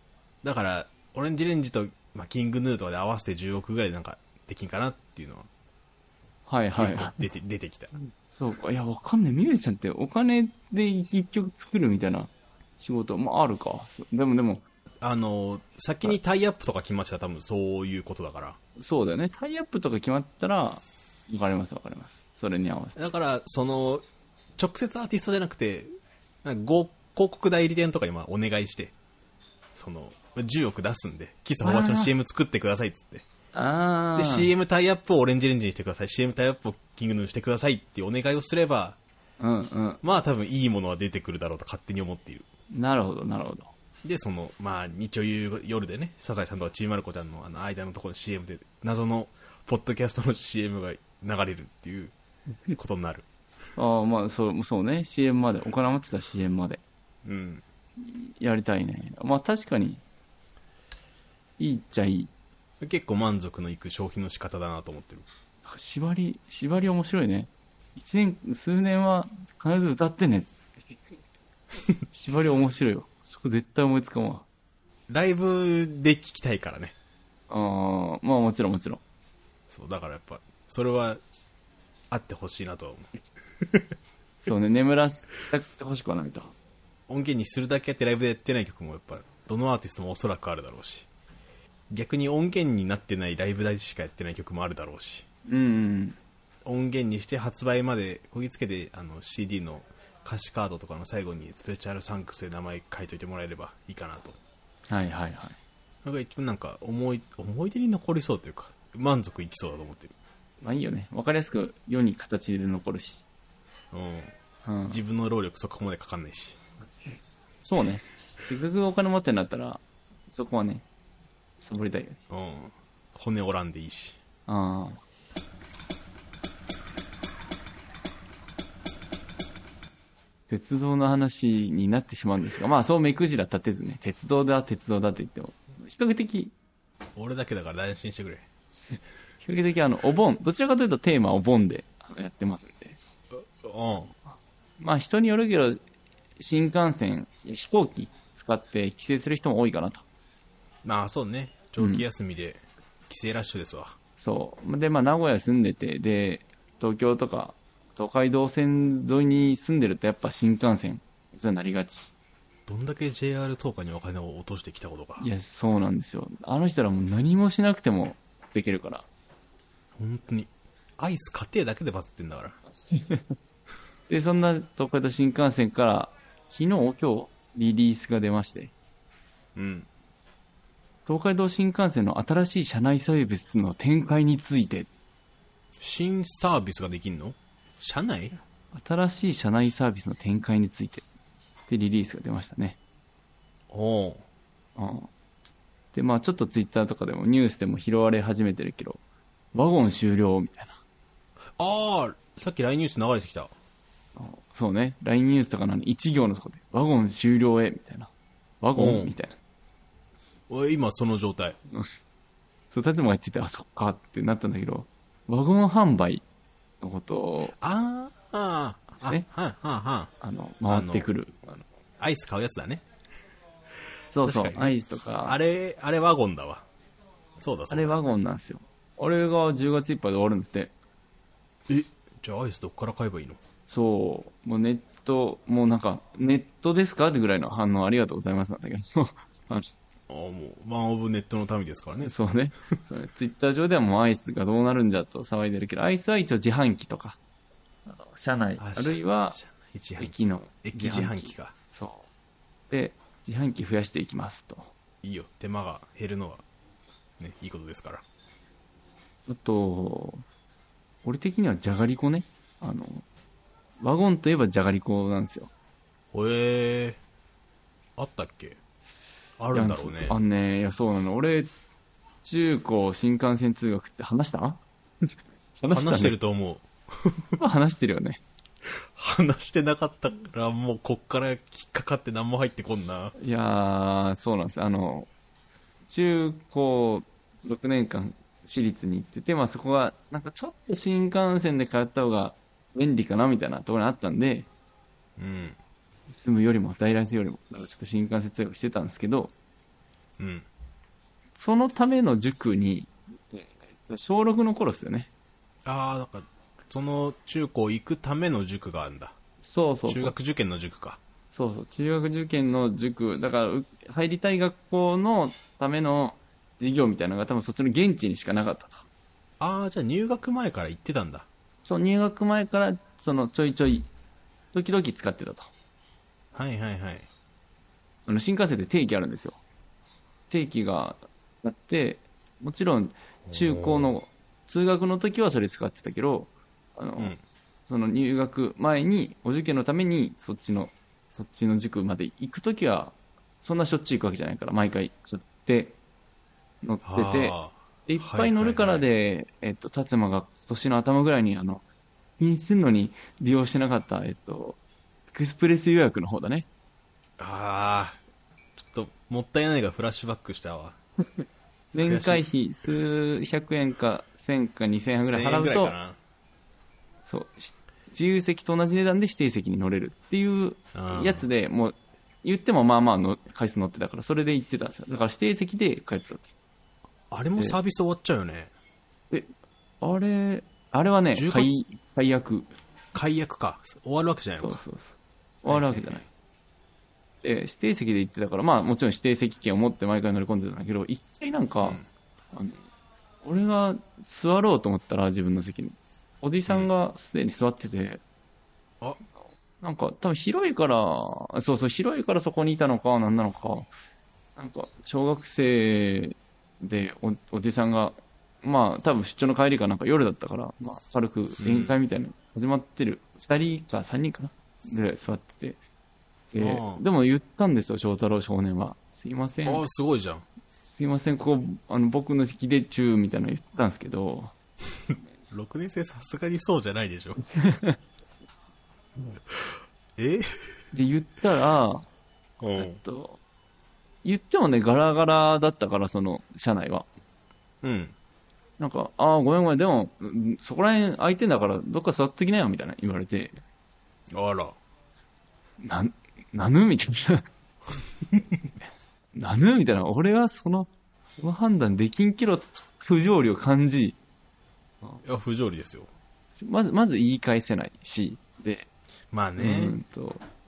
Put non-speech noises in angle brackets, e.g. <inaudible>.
だからオレンジレンジと、まあ、キングヌーとかで合わせて10億ぐらいなんかできんかなっていうのははいはい結構出て出てきたそうかいやわかんないみゆちゃんってお金で一曲作るみたいな仕事もあるかそうでもでもあの先にタイアップとか決まってたら多分そういうことだからそうだよねタイアップとか決まったらわかりますわかりますそれに合わせてだからその直接アーティストじゃなくてなんかご広告代理店とかにまあお願いしてその10億出すんでキスホバチョの CM 作ってくださいっつってああで CM タイアップをオレンジレンジにしてください CM タイアップをキングヌーにしてくださいっていうお願いをすればうんうんまあ多分いいものは出てくるだろうと勝手に思っているなるほどなるほどでそのまあ日曜夕夜でねサザエさんとかちびまる子ちゃんのあの間のところの CM で謎のポッドキャストの CM が流れるっていうことになるああまあそうそうね CM までお金持ってた CM までうんやりたいねまあ確かにいいっちゃいい結構満足のいく消費の仕方だなと思ってるなんか縛り縛り面白いね一年数年は必ず歌って <laughs> ね縛り面白いわそこ絶対思いつかんわライブで聞きたいからねあーまあもちろんもちろんそうだからやっぱそれはあってほしいなとは思うそう <laughs> ね眠らせてほしくはないと音源にするだけやってライブでやってない曲もやっぱどのアーティストもおそらくあるだろうし逆に音源になってないライブでしかやってない曲もあるだろうしうんうん音源にして発売までこぎつけてあの CD の歌詞カードとかの最後にスペシャルサンクスで名前書いといてもらえればいいかなとはいはいはいなんか一番なんか思い思い出に残りそうというか満足いきそうだと思ってる、まあいいよねわかりやすく世に形で残るし、うん、うん、自分の労力そこまでかかんないしそうねせっかくお金持ってんだったらそこはねサボりたいよねうん骨折らんでいいしああ鉄道の話になってしまうんですが、まあそう目くじら立てずね、鉄道だ、鉄道だと言っても、比較的、俺だけだから安心してくれ比較的あの、お盆、どちらかというとテーマはお盆であのやってますんで、うんまあ人によるけど、新幹線、いや飛行機使って帰省する人も多いかなと。まあそうね長期休みで帰省ラッシュですわ、そう。で、まあ名古屋住んでて、で、東京とか、東海道線沿いに住んでるとやっぱ新幹線、そうなりがち。どんだけ JR 東海にお金を落としてきたことかいや、そうなんですよ。あの人らもう何もしなくてもできるから。本当にアイス家庭だけでバズってんだからで、そんな東海道新幹線から、昨日、今日、リリースが出まして、うん東海道新幹線の新しい車内サービスの展開について、新サービスができんの社内新しい車内サービスの展開について、で、リリースが出ましたね。おううんで、まあちょっとツイッターとかでもニュースでも拾われ始めてるけど、ワゴン終了みたいな。ああさっき LINE ニュース流れてきたそうね、LINE ニュースとかの1行のとこで、ワゴン終了へみたいな。ワゴうンんみたいな。俺今その状態そう、達馬が言ってて、あ、そっかってなったんだけど、ワゴン販売のことを、あーあーあねはんはんはんあの、回ってくる。アイス買うやつだねそうそう確、かにアイスとか、あれあれワゴンだわそうだあそうれだワゴンなんですよ。あれが10月いっぱいで終わるんだって。えじゃあアイスどっから買えばいいのそう、もうネット、もうなんか、ネットですかってぐらいの反応ありがとうございますなんだけど、 <laughs> あのああもうワンオブネットの民ですからねそうね。そうね。ツイッター上ではもうアイスがどうなるんじゃと騒いでるけど、アイスは一応自販機とか、あの車内、ああるいは社内自販駅機の駅自販機。かそう。で、自販機増やしていきますと。いいよ手間が減るのはねいいことですからあと、俺的にはじゃがりこね。あの、ワゴンといえばじゃがりこなんですよ。えー、あったっけあるんだろういねやあんね、いや、そうなの。俺、中高新幹線通学って話した <laughs> 話した、ね、話してると思う <laughs> 話してるよね。話してなかったからもうこっから引っかかって何も入ってこんないやー、そうなんです。あの、中高6年間私立に行ってて、まあそこが、なんかちょっと新幹線で通った方が便利かなみたいなところにあったんで、うん住むよりも在来線よりも、なんかちょっと新幹線通学してたんですけど、うんそのための塾に、小6の頃ですよね。ああだからその中高行くための塾があるんだそうそうそ中う。学受験の塾かそうそう。中学受験の塾、だからう入りたい学校のための授業みたいなのが多分そっちの現地にしかなかったと。ああじゃあ入学前から行ってたんだそう、入学前から、その、ちょいちょい、時々使ってたと。はいはいはいあの、新幹線で定期あるんですよ。定期があって、もちろん、中高の、通学の時はそれ使ってたけど、あの、うんその入学前に、お受験のために、そっちの、そっちの塾まで行く時は、そんなしょっちゅう行くわけじゃないから、毎回、そうやって、乗ってて、あでいっぱい乗るからで、えっと、達馬が今年の頭ぐらいに、あの、禁止するのに利用してなかった、えっと、エクスプレス予約の方だね。ーあーちょっともったいないがフラッシュバックしたわしい年会費数百円か1000か2000円ぐらい1000円払ぐうらいとか、なそう、し自由席と同じ値段で指定席に乗れるっていうあーやつで、もう、言ってもまあまあの回数乗ってたから、それで行ってたんですよ。だから指定席で帰ってたと。あれもサービス終わっちゃうよねあれ、あれはね10、月解、解約。解約か終わるわけじゃないそのうかそうそう終わるわけじゃないは、で指定席で行ってたからまあもちろん指定席券を持って毎回乗り込んでたんだけど一回なんか、あの俺が座ろうと思ったら自分の席におじさんがすでに座ってて、あなんか多分広いからそうそう広いからそこにいたのか何なのかなんか小学生でおおじさんがまあ多分出張の帰りかなんか夜だったから、まあ、軽く宴会みたいなの始まってる、2人か3人かなぐらい座っててでうんでも言ったんですよ翔太郎少年はすいませああんすごいじゃんすいませんここあの僕の席で中みたいなの言ったんですけど6年生さすがにそうじゃないで <laughs> しょえで言ったら、うえっと、言ってもねガラガラだったからその車内はうんなんか、ああ、ごめんごめん、でも、うんそこら辺空いてんだから、どっか座っときなよ、みたいな言われて、あらなん、な <laughs> ぬみたいな。なぬみたいな。俺はその、その判断できんけど、不条理を感じ、いや不条理ですよまず、まず言い返せないし、で、まあうね、ーんと、